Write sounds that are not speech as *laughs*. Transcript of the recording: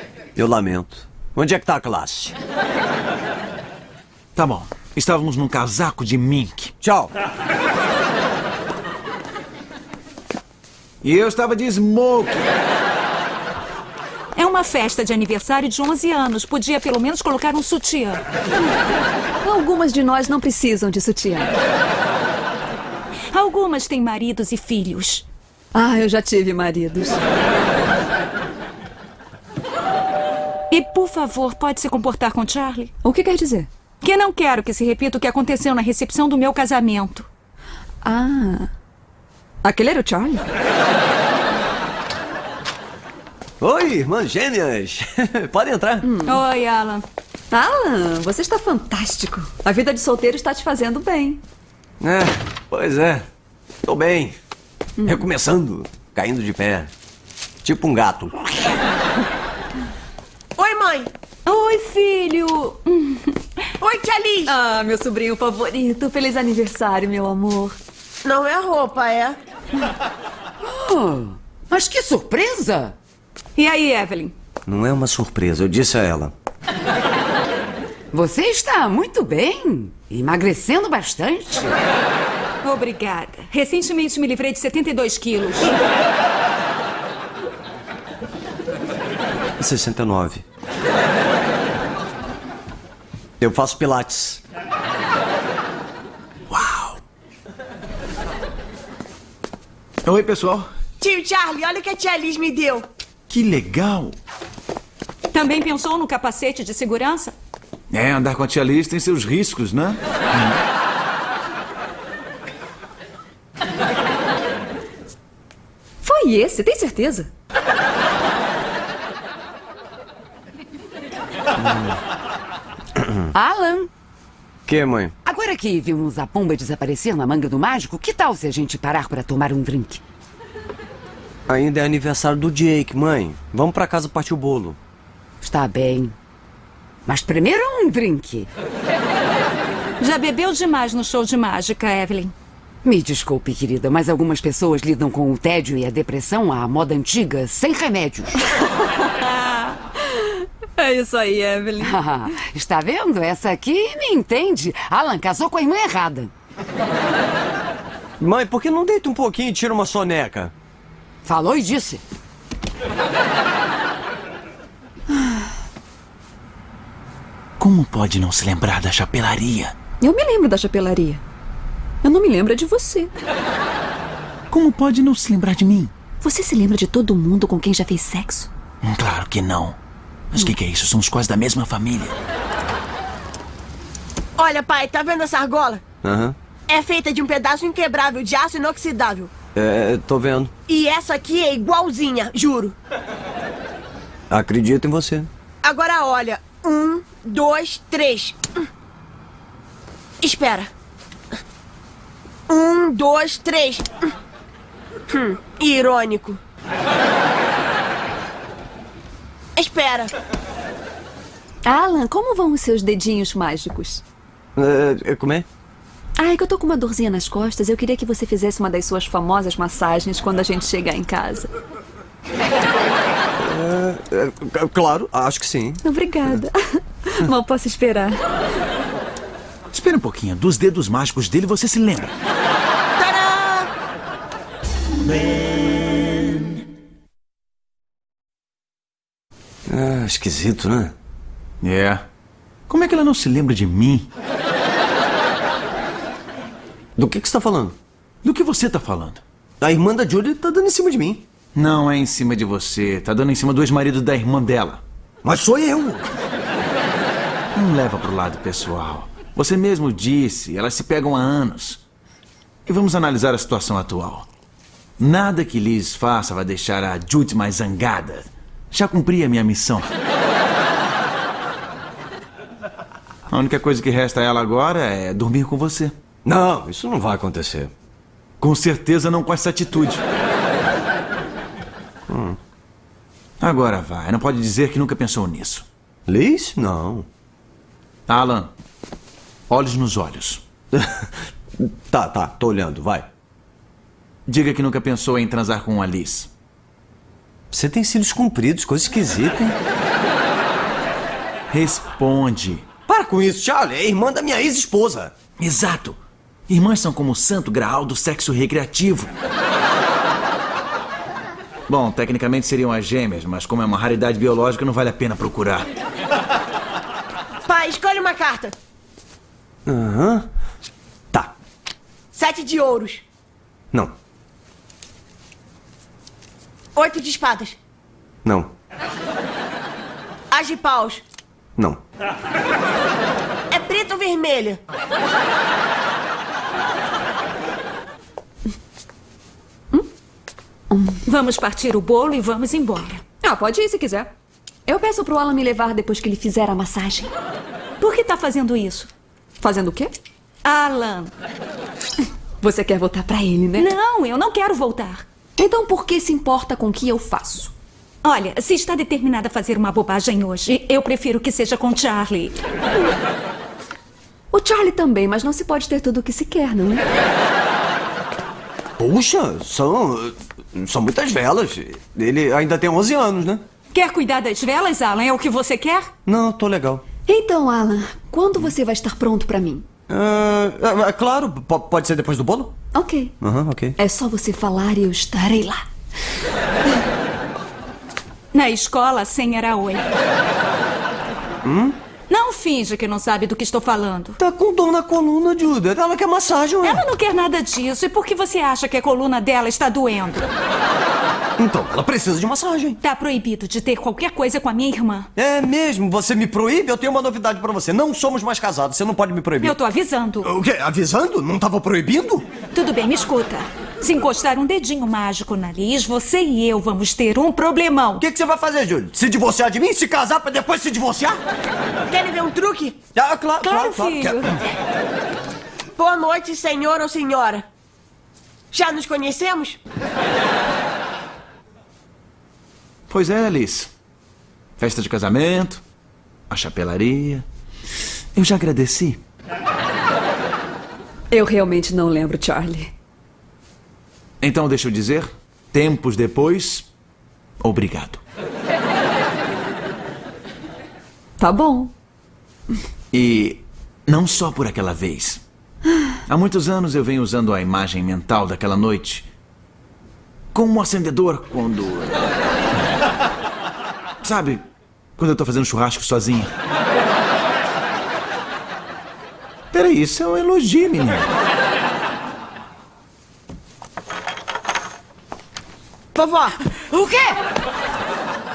Eu lamento. Onde é que tá a classe? Tá bom, estávamos num casaco de mink. Tchau. E eu estava de smoke. É uma festa de aniversário de 11 anos. Podia pelo menos colocar um sutiã. Algumas de nós não precisam de sutiã. Algumas têm maridos e filhos. Ah, eu já tive maridos. E, por favor, pode se comportar com Charlie? O que quer dizer? Que não quero que se repita o que aconteceu na recepção do meu casamento. Ah. Aquele era o Charlie? Oi, irmãs gêmeas. *laughs* Podem entrar. Oi, Alan. Alan, você está fantástico. A vida de solteiro está te fazendo bem. É, pois é. Tô bem. Recomeçando, caindo de pé. Tipo um gato. Oi, mãe. Oi, filho! Oi, tia Liz. Ah, meu sobrinho favorito. Feliz aniversário, meu amor. Não é roupa, é? Oh, mas que surpresa! E aí, Evelyn? Não é uma surpresa, eu disse a ela. Você está muito bem, emagrecendo bastante. Obrigada. Recentemente me livrei de 72 quilos. 69. Eu faço pilates. Oi, pessoal. Tio Charlie, olha o que a tia Liz me deu. Que legal. Também pensou no capacete de segurança? É, andar com a tia Liz tem seus riscos, né? Foi esse, tem certeza? Alan, Que, mãe? agora que vimos a pomba desaparecer na manga do mágico, que tal se a gente parar para tomar um drink? Ainda é aniversário do Jake, mãe. Vamos pra casa partir o bolo. Está bem. Mas primeiro um drink. Já bebeu demais no show de mágica, Evelyn. Me desculpe, querida, mas algumas pessoas lidam com o tédio e a depressão à moda antiga, sem remédios. *laughs* É isso aí, Evelyn. Está vendo? Essa aqui me entende. Alan casou com a irmã errada. Mãe, por que não deita um pouquinho e tira uma soneca? Falou e disse. Como pode não se lembrar da chapelaria? Eu me lembro da chapelaria. Eu não me lembro é de você. Como pode não se lembrar de mim? Você se lembra de todo mundo com quem já fez sexo? Hum, Claro que não. Mas o que, que é isso? Somos quase da mesma família. Olha, pai, tá vendo essa argola? Aham. É feita de um pedaço inquebrável de aço inoxidável. É, tô vendo. E essa aqui é igualzinha, juro. Acredito em você. Agora olha. Um, dois, três. Espera. Um, dois, três. Hum, irônico. Espera. Alan, como vão os seus dedinhos mágicos? É, é, como é? Ai, que eu tô com uma dorzinha nas costas. Eu queria que você fizesse uma das suas famosas massagens quando a gente chegar em casa. É, c- claro, acho que sim. Obrigada. Mal posso esperar. Espera um pouquinho. Dos dedos mágicos dele você se lembra. Tadã! Ah, esquisito, né? É. Como é que ela não se lembra de mim? Do que, que você tá falando? Do que você tá falando? A irmã da Judy tá dando em cima de mim. Não é em cima de você. Tá dando em cima do ex-marido da irmã dela. Mas sou eu. Não leva pro lado pessoal. Você mesmo disse, elas se pegam há anos. E vamos analisar a situação atual. Nada que Liz faça vai deixar a Jude mais zangada. Já cumpri a minha missão. A única coisa que resta a ela agora é dormir com você. Não, isso não vai acontecer. Com certeza não com essa atitude. Agora vai, não pode dizer que nunca pensou nisso. Liz? Não. Alan, olhos nos olhos. Tá, tá, tô olhando, vai. Diga que nunca pensou em transar com Alice. Você tem cílios compridos, coisa esquisita, hein? Responde. Para com isso, Charlie, é irmã da minha ex-esposa. Exato. Irmãs são como o santo graal do sexo recreativo. Bom, tecnicamente seriam as gêmeas, mas como é uma raridade biológica, não vale a pena procurar. Pai, escolhe uma carta. Aham. Tá, Sete de ouros. não, Oito de espadas. não. A As de paus. Não. É preto ou vermelho? Vamos partir o bolo e vamos embora. Ah, pode ir se quiser. Eu peço pro Alan me levar depois que ele fizer a massagem. Por que tá fazendo isso? Fazendo o quê? Alan, Você quer votar pra ele, né? É. não, eu não quero voltar. Então por que se importa com o que eu faço? Olha, se está determinada a fazer uma bobagem hoje, eu prefiro que seja com Charlie. O Charlie também, mas não se pode ter tudo o que se quer, não é? Puxa, são. São muitas velas. Ele ainda tem 11 anos, né? Quer cuidar das velas, Alan? É o que você quer? Não, tô legal. Então, Alan, quando você vai estar pronto pra mim? Ah, é, é claro, po- pode ser depois do bolo? Ok. Aham, ok. É só você falar e eu estarei lá. Na escola, a senha era oi. Não finge que não sabe do que estou falando. Tá com dor na coluna, Judy. Ela quer massagem, ué. Ela não quer nada disso. E por que você acha que a coluna dela está doendo? Então, ela precisa de massagem. Tá proibido de ter qualquer coisa com a minha irmã. É mesmo? Você me proíbe? Eu tenho uma novidade pra você. Não somos mais casados. Você não pode me proibir. Eu tô avisando. O quê? Avisando? Não tava proibindo? Tudo bem, me escuta. Se encostar um dedinho mágico no nariz, você e eu vamos ter um problemão. O que, que você vai fazer, Júlio? Se divorciar de mim? Se casar pra depois se divorciar? Querem ver um truque? Ah, claro, Claro, claro, filho. Boa noite, senhor ou senhora. Já nos conhecemos? Pois é, Alice. Festa de casamento, a chapelaria. Eu já agradeci. Eu realmente não lembro, Charlie. Então deixa eu dizer, tempos depois, obrigado. Tá bom. E não só por aquela vez. Há muitos anos eu venho usando a imagem mental daquela noite como um acendedor quando. *laughs* Sabe, quando eu tô fazendo churrasco sozinho. Peraí, isso é um elogio, menino. Vovó, O quê?